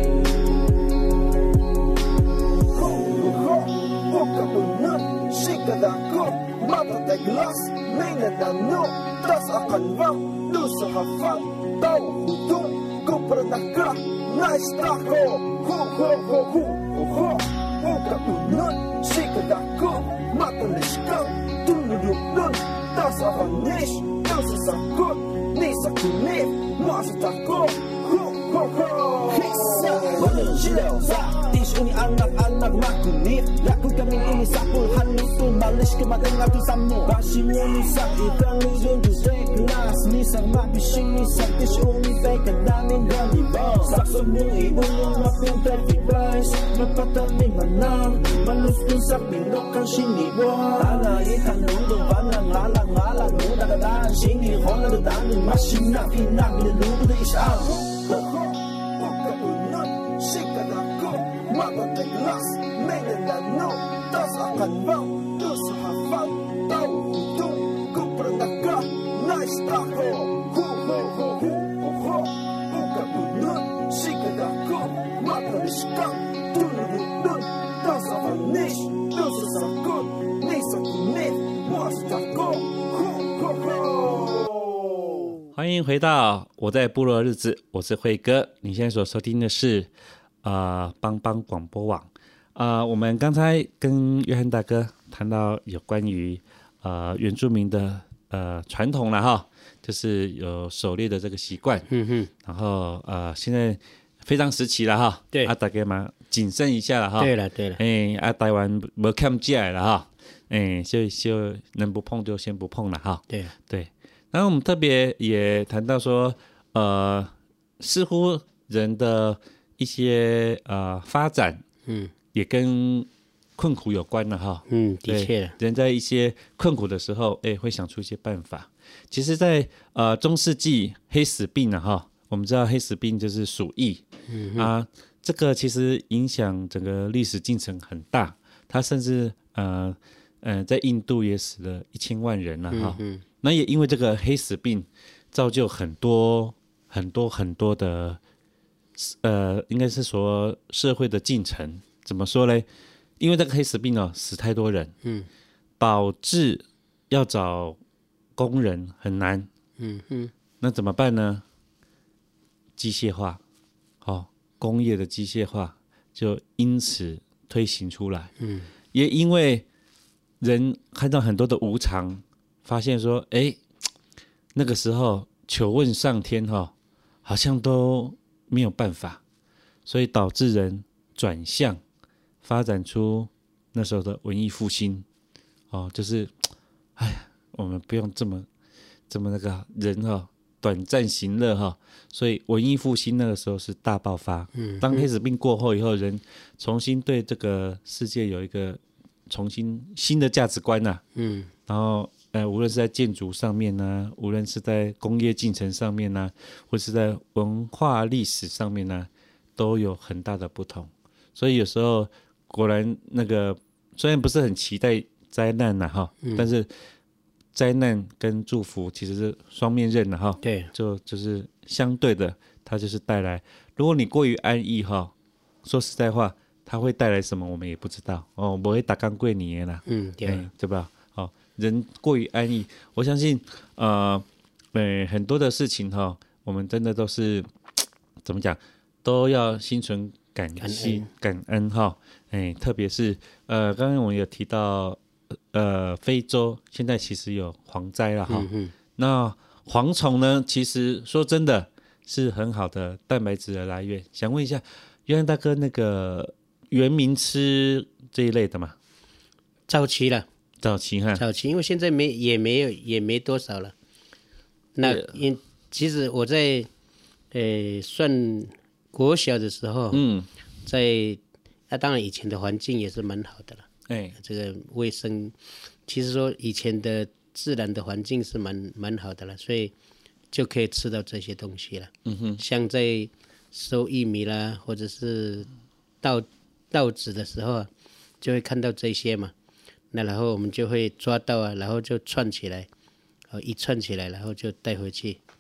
Tas akan bang Lusa hafang Tau hutong Kupernaka Nice tako Ho ho ho ho ho ho Uka unun Sikat ako Matalis kang Tunulog nun Tas akan nish Ang sasakot Ni sa kinip Masa tako Ho ho ho Walang silaw sa Tish uni anak-anak makunit Lakot kami ini sa pulhan Luto malis kumagang ato sa mo Bashi mo ni sa itang Luzon Jose Glass Ni sa mapising ni sa tish uni Tay kadamin gani ba Sakso mo ibulong mapin traffic vice Mapatami manang Malustin sa pindok kang siniwa Ala itanong do banang alang alang Mo dagadaan singi Hola do danin Masina pinag Nilugo do isang Ho ho pagkaunod Sikat ako, matataglas May nanano, tas akan bang Doon sa hafag, tao itong Kupranaka, nice taco Ho ho ho ho ho ho Pagkaunod, sikat ako Matalis ka, tulunod nun Tas akan nish, doon sa sagot Ni sa kunit, mas taco Ho ho ho 嗯欢迎回到《我在部落的日子》，我是辉哥。你现在所收听的是啊、呃帮帮广播网啊、呃我们刚才跟约翰大哥谈到有关于呃原住民的呃传统了哈，就是有狩猎的这个习惯。嗯哼，然后呃现在非常时期了哈，对啊大家嘛谨慎一下了哈。对了对了，哎、啊台湾没看起来了哈，哎、所以就能不碰就先不碰了哈。对了，对，然后我们特别也谈到说，呃，似乎人的一些呃发展嗯也跟困苦有关了哈。嗯，的对确了，人在一些困苦的时候，哎，会想出一些办法。其实在，呃中世纪黑死病啊，哈，我们知道黑死病就是鼠疫，嗯、啊，这个其实影响整个历史进程很大，它甚至呃呃在印度也死了一千万人了、啊哈、嗯那也因为这个黑死病，造就很多很多很多的，呃，应该是说社会的进程怎么说嘞？因为这个黑死病哦，死太多人，嗯，导致要找工人很难，嗯嗯，那怎么办呢？机械化，哦，工业的机械化就因此推行出来，嗯，也因为人看到很多的无常，发现说，哎，那个时候求问上天哈、好像都没有办法，所以导致人转向。发展出那时候的文艺复兴，哦，就是，哎呀，我们不用这么这么那个人哈、短暂行乐哈、所以文艺复兴那个时候是大爆发。嗯，当黑死病过后以后，人重新对这个世界有一个重新新的价值观啊呐、嗯，然后呃，无论是在建筑上面呢、无啊论是在工业进程上面呢、或是在文化历史上面呢、啊都有很大的不同。所以有时候果然那个虽然不是很期待灾难了哈，但是灾难跟祝福其实是双面刃的哈。对，就就是相对的，它就是带来，如果你过于安逸哈，说实在话，它会带来什么我们也不知道哦，不会打干贵你啦，嗯，对，哎对吧？好、人过于安逸，我相信，呃，呃，很多的事情哈、我们真的都是怎么讲，都要心存感激、感恩哈、哎，特别是呃，刚刚我们有提到，呃，非洲现在其实有蝗灾了哈、那蝗虫呢，其实说真的是很好的蛋白质的来源。想问一下，约翰大哥，那个原民吃这一类的嘛？早期了，早期哈，早期，因为现在没也没有也没多少了。那因其实我在呃算国小的时候，嗯，在那、当然以前的环境也是蛮好的了，哎，这个卫生，其实说以前的自然的环境是蛮蛮好的了，所以就可以吃到这些东西了。嗯哼，像在收玉米啦，或者是稻稻子的时候啊，就会看到这些嘛。那然后我们就会抓到啊，然后就串起来，哦，一串起来，然后就带回去